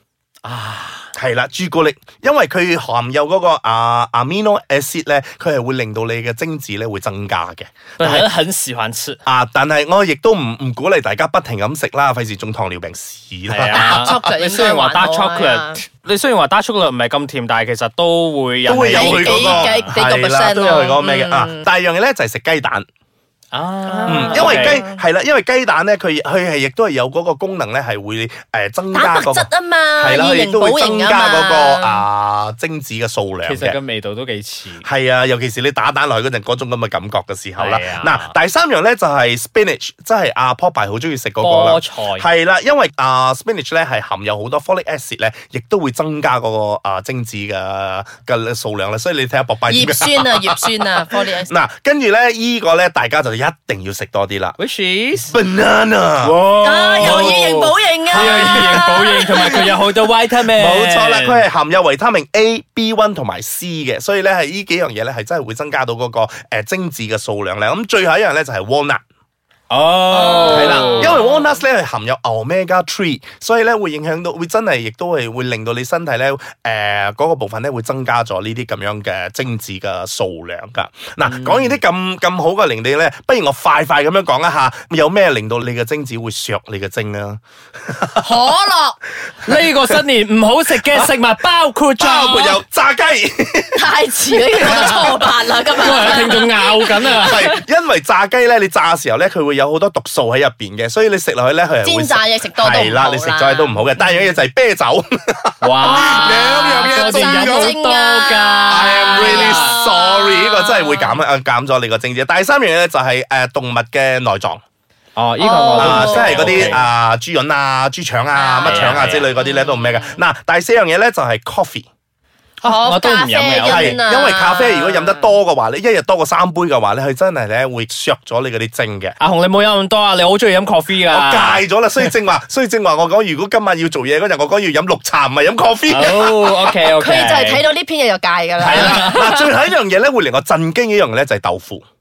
啊係啦，朱古力，因為佢含有嗰個啊 amino acid 咧，佢係會令到你嘅精子咧會增加嘅。但係很喜歡 吃，啊，但係我亦都唔唔鼓勵大家不停咁食啦，費事中糖尿病屎啦。係啊 Dark chocolate 你雖然話應該 dark 還好啊 chocolate，你雖然話 dark chocolate 唔係咁甜，但係其實都會都會有人幾佢嗰幾個幾個係 percent 啦，都有佢嗰個咩嘅咯啊嗯。第二樣嘢咧就係食雞蛋，啊，嗯因為 OK 雞係啦，因為雞蛋咧佢佢係亦都係有嗰個功能咧係會誒呃增加蛋白嗰質個啊嘛，係啦，以佢亦形都會補增形加嗰個啊嘛。啊精子嘅數量其實個嘅。味道都幾似，係啊，尤其是你打蛋落去嗰陣嗰種咁嘅感覺嘅時候啦係。啊嗱，第三樣咧就係 spinach，即係阿 Popeye 好中意食嗰個啦哦菠。菜係啦，因為啊 spinach 咧係含有好多 folic acid 咧，亦都會增加嗰個啊精子嘅嘅數量啦。所以你睇下 Popeye 點葉樣酸啊，葉酸 啊 f o l i 嗱，跟住咧，依個咧，大家就一定要食多啲啦。 ，which is， banana，啊，又以形補形啊，哦佢有以形補形，同埋佢有好多 vitamin，冇錯啦，佢係含有維他命 A、B one 同埋 C 嘅，所以咧係呢幾樣嘢咧係真係會增加到嗰、個、呃、精子嘅數量咧。咁最後一樣咧就係 walnut，哦，係啦，哦因為 walnut 咧係含有 omega three，所以咧會影響到，會真係亦都係會令到你身體咧誒嗰個部分咧會增加咗呢啲咁樣嘅精子嘅數量㗎。嗱、講完啲咁咁好嘅令你咧，不如我快快咁樣講一下，有咩令到你嘅精子會削你嘅精啊？可樂、呢個新年唔好食嘅食物包括咗，包括有炸雞，係太遲啦，已經講到初八啦， 今因為有日。聽眾拗緊啊，因為炸雞咧，你炸嘅時候咧，佢會有好多毒素喺入邊嘅，所以你食落去咧，佢係會煎炸嘢食多都唔好啦係啦，你食咗係都唔好嘅。第二樣嘢就係啤酒哇，兩樣過嘢年飲好多㗎，I am really 哎呀 sorry，呢個真係會減啊減咗你個精子。第三樣嘢咧就係誒動物嘅內臟哦，呢個我啊，都即識係嗰 OK 啲啊豬潤啊、豬腸啊、乜腸係啊啊之類嗰啲咧都唔咩嘅。嗱，第四樣嘢咧就係 coffee。哦我都唔飲嘅咖啡因我係，啊因為咖啡如果飲得多嘅話咧，一日多過三杯嘅話咧，佢真係咧會削咗你嗰啲精嘅。阿紅你冇飲咁多啊，你好中意飲 coffee 啊我㗎。戒咗啦，所以 正話，所以正話我講，如果今晚要做嘢嗰陣，我講要飲綠茶，唔係飲 coffee。哦，OK OK，佢就係睇到呢篇嘢就戒㗎 啦。係啦，嗱，最後一樣嘢咧，會令我震驚嘅一樣咧就係豆腐，